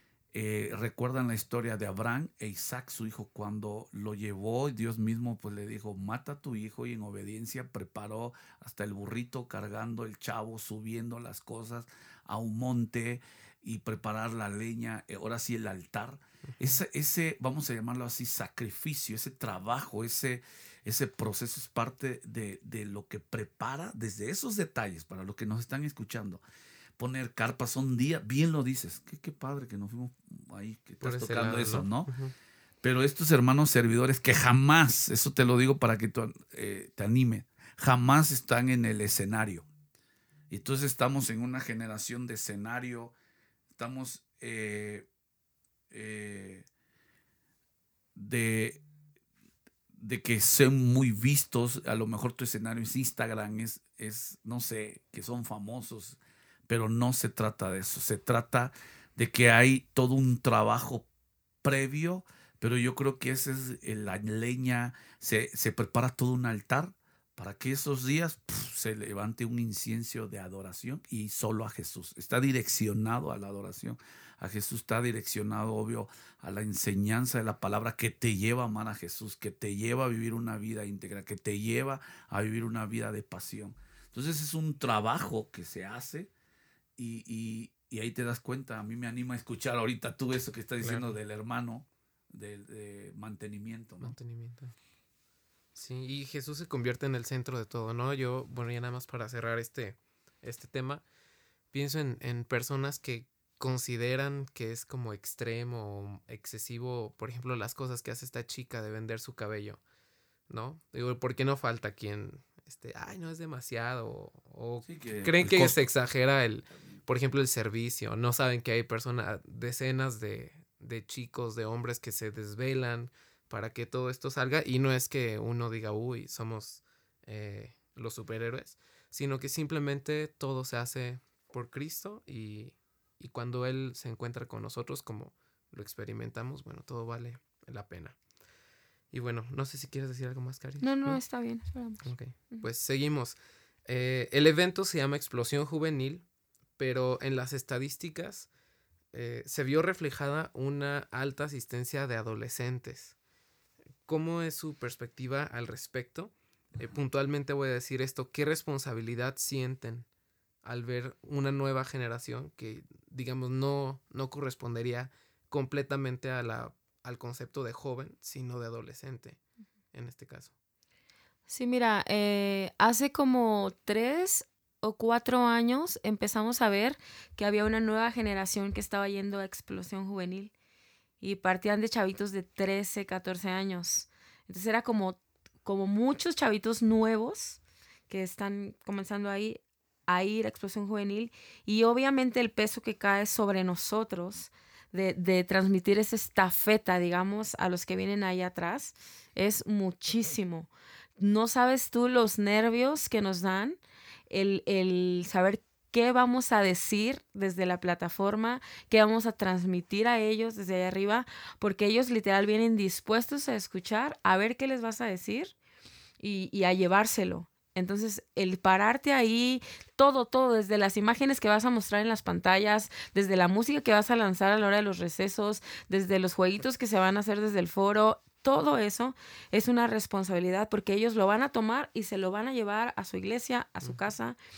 eh, recuerdan la historia de Abraham e Isaac, su hijo, cuando lo llevó, Dios mismo pues le dijo, mata a tu hijo y en obediencia preparó hasta el burrito cargando el chavo, subiendo las cosas a un monte y preparar la leña, eh, ahora sí el altar. Ese, ese, vamos a llamarlo así, sacrificio, ese trabajo, ese, ese proceso es parte de, de, lo que prepara desde esos detalles para los que nos están escuchando. Poner carpas son días, bien lo dices, qué, qué padre que nos fuimos ahí, que estás tocando lado, eso, ¿no? Uh -huh. Pero estos hermanos servidores que jamás, eso te lo digo para que tú, eh, te anime, jamás están en el escenario. Y entonces estamos en una generación de escenario, estamos eh, eh, de, de que son muy vistos, a lo mejor tu escenario es Instagram, es, es, no sé, que son famosos, pero no se trata de eso, se trata de que hay todo un trabajo previo, pero yo creo que esa es la leña, se, se prepara todo un altar para que esos días se levante un incienso de adoración y solo a Jesús. Está direccionado a la adoración. A Jesús está direccionado, obvio, a la enseñanza de la palabra que te lleva a amar a Jesús, que te lleva a vivir una vida íntegra, que te lleva a vivir una vida de pasión. Entonces es un trabajo que se hace y, y, y ahí te das cuenta. A mí me anima a escuchar ahorita tú eso que estás diciendo claro. del hermano, del de mantenimiento. ¿no? Mantenimiento. Sí, y Jesús se convierte en el centro de todo, ¿no? Yo, bueno, ya nada más para cerrar este, este tema, pienso en, en personas que consideran que es como extremo o excesivo, por ejemplo, las cosas que hace esta chica de vender su cabello, ¿no? Digo, ¿por qué no falta quien, este, ay, no es demasiado? O, sí, que creen que se exagera el, por ejemplo, el servicio, no saben que hay personas, decenas de, de chicos, de hombres que se desvelan, para que todo esto salga y no es que uno diga, uy, somos eh, los superhéroes, sino que simplemente todo se hace por Cristo y, y, cuando Él se encuentra con nosotros como lo experimentamos, bueno, todo vale la pena. Y bueno, no sé si quieres decir algo más, Cari. No, no, ¿no? está bien, esperamos. Ok, uh -huh. pues seguimos. Eh, el evento se llama Explosión Juvenil, pero en las estadísticas eh, se vio reflejada una alta asistencia de adolescentes cómo es su perspectiva al respecto. Eh, puntualmente voy a decir esto, ¿qué responsabilidad sienten al ver una nueva generación que, digamos, no, no correspondería completamente a la, al concepto de joven, sino de adolescente, en este caso? Sí, mira, eh, hace como tres o cuatro años empezamos a ver que había una nueva generación que estaba yendo a Explosión Juvenil y partían de chavitos de 13, 14 años. Entonces era como, como muchos chavitos nuevos que están comenzando ahí a ir a Explosión Juvenil y obviamente el peso que cae sobre nosotros de, de transmitir esa estafeta, digamos, a los que vienen ahí atrás es muchísimo no sabes tú los nervios que nos dan, el, saber qué vamos a decir desde la plataforma, qué vamos a transmitir a ellos desde ahí arriba, porque ellos literal vienen dispuestos a escuchar, a ver qué les vas a decir y, y a llevárselo. Entonces, el pararte ahí, todo, todo, desde las imágenes que vas a mostrar en las pantallas, desde la música que vas a lanzar a la hora de los recesos, desde los jueguitos que se van a hacer desde el foro, todo eso es una responsabilidad porque ellos lo van a tomar y se lo van a llevar a su iglesia, a su casa.